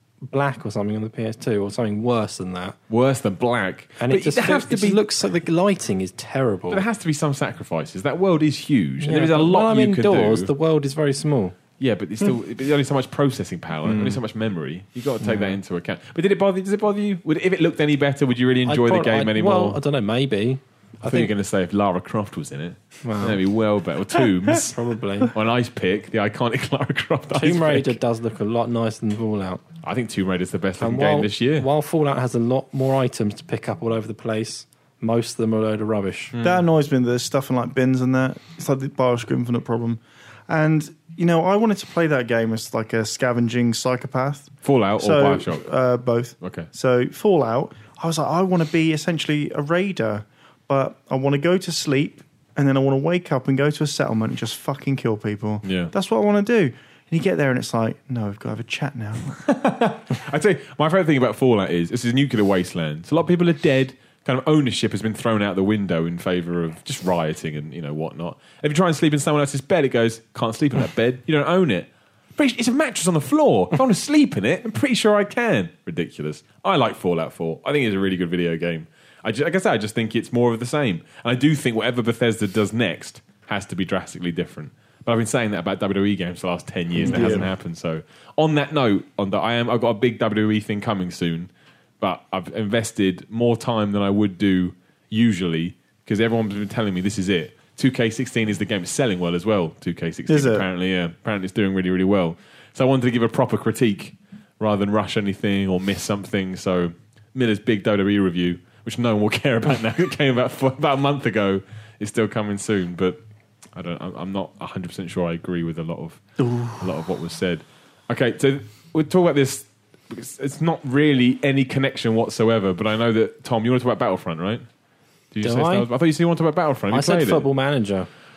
black or something on the PS2 or something worse than that. worse than black. And but it just, there has it to just be. looks so the lighting is terrible. but there has to be some sacrifices. That world is huge, and there is a but lot While I'm you can indoors, do. the Hmm. world is very small. yeah, but it's still there's only so much processing power, Hmm. only so much memory. You have got to take that into account. But did it bother? Does it bother you? Would, if it looked any better, would you really I'd enjoy the prob- game I'd- anymore? Well, I don't know. Maybe. I, think, you're going to say if Lara Croft was in it, Wow. that'd be well better. Or Tombs. probably. On Ice Pick, the iconic Lara Croft Ice Tomb Pick. Raider does look a lot nicer than Fallout. I think Tomb Raider's the best looking while, game this year. While Fallout has a lot more items to pick up all over the place, most of them are a load of rubbish. Hmm. That annoys me. There's stuff in like bins and that. It's like the Bioshock Infinite problem. And you know, I wanted to play that game as like a scavenging psychopath. Fallout so or Bioshock. Uh, both. Okay. So Fallout. I was like, I want to be essentially a raider, but I want to go to sleep and then I want to wake up and go to a settlement and just fucking kill people. Yeah. That's what I want to do. And you get there and it's like, no, we've got to have a chat now. I tell you, my favourite thing about Fallout is this is nuclear wasteland. So a lot of people are dead. Kind of ownership has been thrown out the window in favour of just rioting and you know whatnot. If you try and sleep in someone else's bed, it goes can't sleep in that bed. You don't own it. Pretty- It's a mattress on the floor. If I want to sleep in it, I'm pretty sure I can. Ridiculous. I like Fallout 4. I think it's a really good video game. I ju- like I said, I just think it's more of the same. And I do think whatever Bethesda does next has to be drastically different. But I've been saying that about WWE games for the last ten years, and it hasn't happened. So, on that note, on that I am, I've got a big WWE thing coming soon, but I've invested more time than I would do usually because everyone's been telling me this is it. 2K16 is the game. It's selling well as well. 2K16 Is it? apparently, yeah, apparently it's doing really, really well. So I wanted to give a proper critique rather than rush anything or miss something. So Miller's big WWE review, which no one will care about now, it came about about a month ago, is still coming soon. But I don't. I'm I'm not 100 percent sure. I agree with a lot of a lot of what was said. Okay, so we'll talk about this. Because it's not really any connection whatsoever. But I know that Tom, you want to talk about Battlefront, right? Did you Do Star I? Wars? I thought you said you want to talk about Battlefront. Have I you said played it? Football Manager.